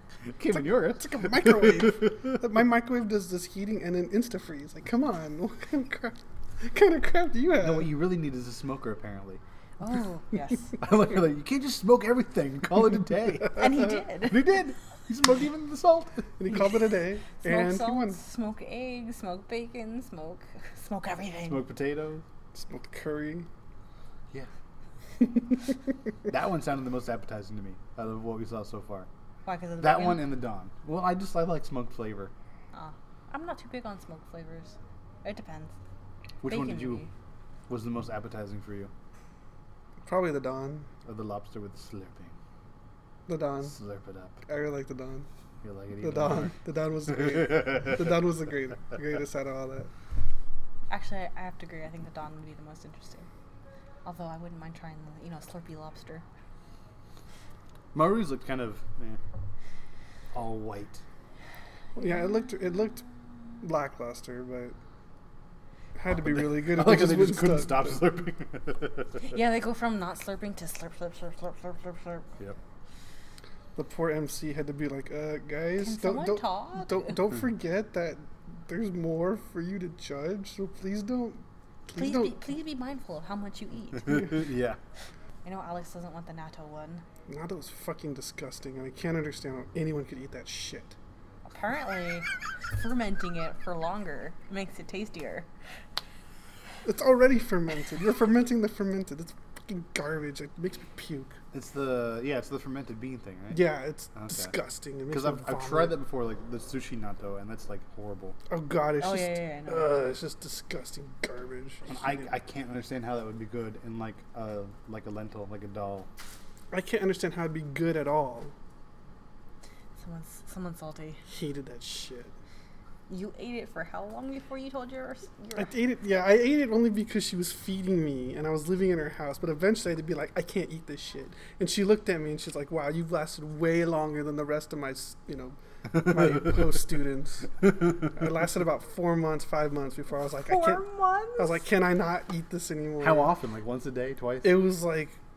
Came in Europe. It's like a microwave. Like, My microwave does this heating and an insta freeze. Like, come on, what kind of crap? kind of crap do you have? No, what you really need is a smoker, apparently. Oh, yes. I like, like you can't just smoke everything. Call it a day. And he did. and he did. He smoked even the salt. and he called it a day, Smoke and he won. salts, smoke eggs, smoke bacon, smoke smoke everything. Smoked potatoes. Smoked curry. Yeah. that one sounded the most appetizing to me out of what we saw so far. Why, 'cause of the That bacon? one and the Dawn. Well, I just I like smoked flavor. Ah. I'm not too big on smoke flavors. It depends. Which one did Bacon you maybe. was the most appetizing for you? Probably the Don. Or the lobster with the slurping. The Don. Slurp it up. I really like the Don. You like it The even Don. The Don was the great. the Don was the great, the greatest out of all that. Actually, I I have to agree. I think the Don would be the most interesting. Although I wouldn't mind trying the, you know, Slurpee lobster. more. Maru's looked kind of eh, all white. Yeah, it looked it looked lackluster, but had to be really good. I if they like how Oh, they just wouldn't couldn't stop slurping. Yeah, they go from not slurping to slurp, slurp, slurp, slurp, slurp, slurp, slurp. yep. The poor MC had to be like, uh, guys, Can don't someone don't, talk?" don't don't Hmm. forget that there's more for you to judge. So please don't, please, Please be, don't. please be mindful of how much you eat. yeah. I know Alex doesn't want the natto one. Not that was fucking disgusting, and I can't understand how anyone could eat that shit. Apparently, fermenting it for longer makes it tastier. It's already fermented. You're fermenting the fermented. It's fucking garbage. It makes me puke. It's the yeah, it's the fermented bean thing, right? Yeah, it's Okay. disgusting. It makes Because me I've, I've vomit. tried that before, like the sushi natto, and that's like horrible. Oh god, it's Oh, just yeah, yeah, yeah, I know. ugh, it's just disgusting garbage. And I, I can't understand how that would be good in like a like a lentil, like a dal. I can't understand how it'd be good at all. Someone's someone's salty. Hated that shit. You ate it for how long before you told your your? I ate it. Yeah, I ate it only because she was feeding me, and I was living in her house. But eventually, I had to be like, I can't eat this shit. And she looked at me, and she's like, Wow, you've lasted way longer than the rest of my, s- you know, my post students. I lasted about four months, five months before I was like, I can't. Four months. I was like, Can I not eat this anymore? How often? Like once a day, twice, It was like